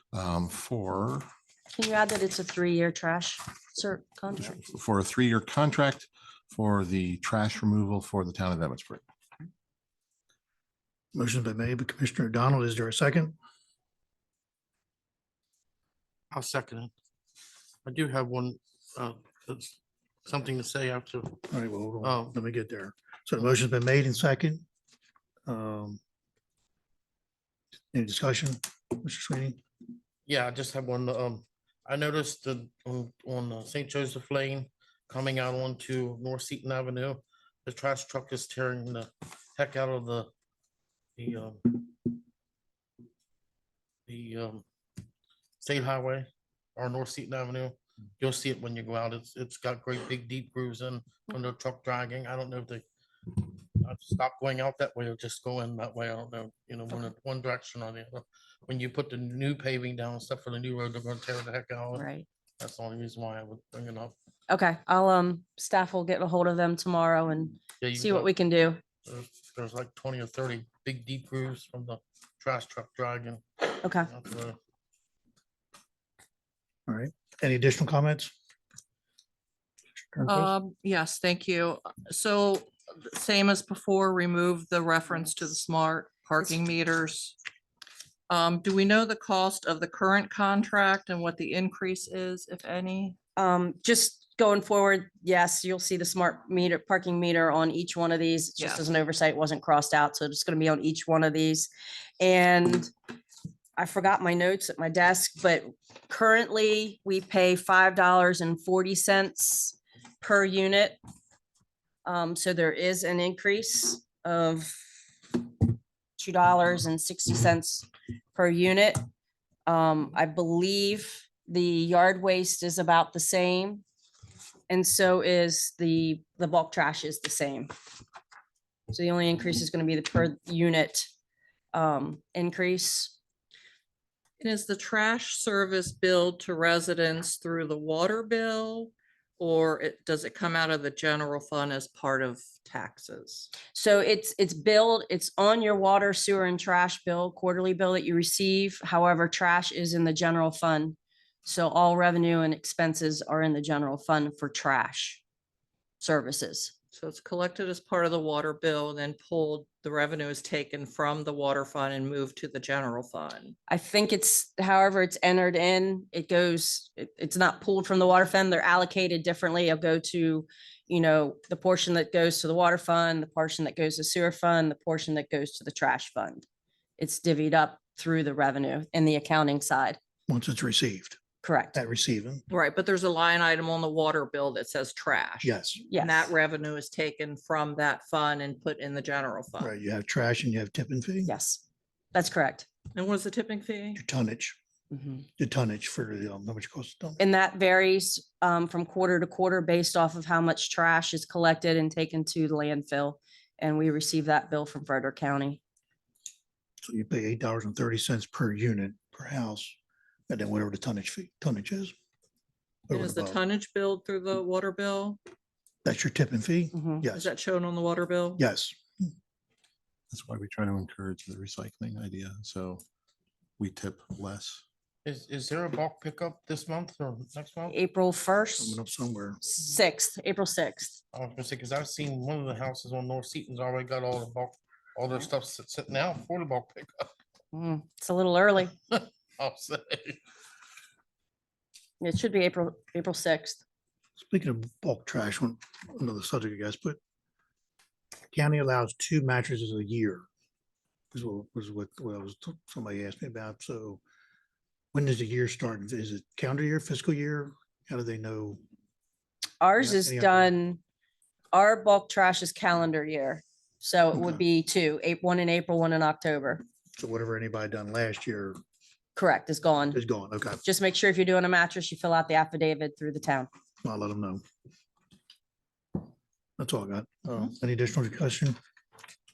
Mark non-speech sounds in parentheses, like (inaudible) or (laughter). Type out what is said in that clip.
um, for, Can you add that it's a three-year trash cert contract? for a three-year contract for the trash removal for the town of Emmitsburg. Motion's been made by Commissioner O'Donnell. Is there a second? I'll second it. I do have one, uh, that's something to say after. All right, well, hold Oh. on. Let me get there. So the motion's been made and second. Um, Any discussion, Mr. Sweeney? Yeah, I just have one, um, I noticed that on, on uh, St. Joseph Lane, coming out onto North Seaton Avenue, the trash truck is tearing the heck out of the, the, um, the, um, state highway or North Seaton Avenue. You'll see it when you go out. It's, it's got great big deep grooves in, from the truck dragging. I don't know if they I'd stop going out that way or just go in that way. I don't know, you know, one, in one direction or the other. When you put the new paving down, and stuff for the new road, they're gonna tear the heck out. of it. Right. That's the only reason why I would bring it up. Okay, I'll, um, staff will get a hold of them tomorrow and Yeah, you see what got- we can do. there's- There's like twenty or thirty big deep grooves from the trash truck dragging. Okay. out the road. Any additional comments? Turnquist? Um, yes, thank you. So same as before, remove the reference to the smart parking meters. Um, do we know the cost of the current contract and what the increase is, if any? Um, just going forward, yes, you'll see the smart meter, parking meter on each one of these. It's Just Yes. as an oversight, it wasn't crossed out, so it's gonna be on each one of these. And I forgot my notes at my desk, but currently we pay five dollars and forty cents per unit. Um, so there is an increase of two dollars and sixty cents per unit. Um, I believe the yard waste is about the same. And so is the, the bulk trash is the same. So the only increase is gonna be the per unit um, increase. And is the trash service billed to residents through the water bill? Or it, does it come out of the general fund as part of taxes? So it's, it's billed, it's on your water, sewer and trash bill, quarterly bill that you receive. However, trash is in the general fund. So all revenue and expenses are in the general fund for trash services. So it's collected as part of the water bill, then pulled, the revenue is taken from the water fund and moved to the general fund. I think it's however it's entered in, it goes, it- it's not pulled from the water fund. They're allocated differently. It'll go to, you know, the portion that goes to the water fund, the portion that goes to sewer fund, the portion that goes to the trash fund. It's divvied up through the revenue and the accounting side. Once it's received, Correct. at receiving, Right, but there's a line item on the water bill that says trash. yes. Yes. And that revenue is taken from that fund and put in the general Right, fund. you have trash and you have tipping fee, Yes, that's correct. And what's the tipping fee? your tonnage, Mhm. Mm-hmm. the tonnage for the, um, how much it costs. to dump. And that varies um, from quarter to quarter based off of how much trash is collected and taken to the landfill. And we receive that bill from Frederick County. So you pay eight dollars and thirty cents per unit per house, and then whatever the tonnage fee, tonnage is. And over Is and the above. tonnage billed through the water bill? That's your tipping fee? Mhm. Is Yes, that shown on the water bill? yes. That's why we try to encourage the recycling idea. So we tip less. Is, is there a bulk pickup this month or next month? April first. Coming up somewhere. sixth, April sixth. I was gonna say, cause I've seen one of the houses on North Seaton's already got all the bulk, all their stuff sit- sitting out for the bulk pickup. (laughs) Hmm, It's a little early. I'll say. It should be April, April sixth. Speaking of bulk trash, one, another subject, I guess, but county allows two mattresses a year. Is what, was what, what I was, t- somebody asked me about, so when does the year start? Is it calendar year, fiscal year? How do they know? Ours Yeah, is any other- done, our bulk trash is calendar year. So it would Okay. be two, eight, one in April, one in October. So whatever anybody done last year Correct, is gone. is gone, okay, Just make sure if you're doing a mattress, you fill out the affidavit through the town. I'll let them know. That's all I got. Uh, Any additional discussion?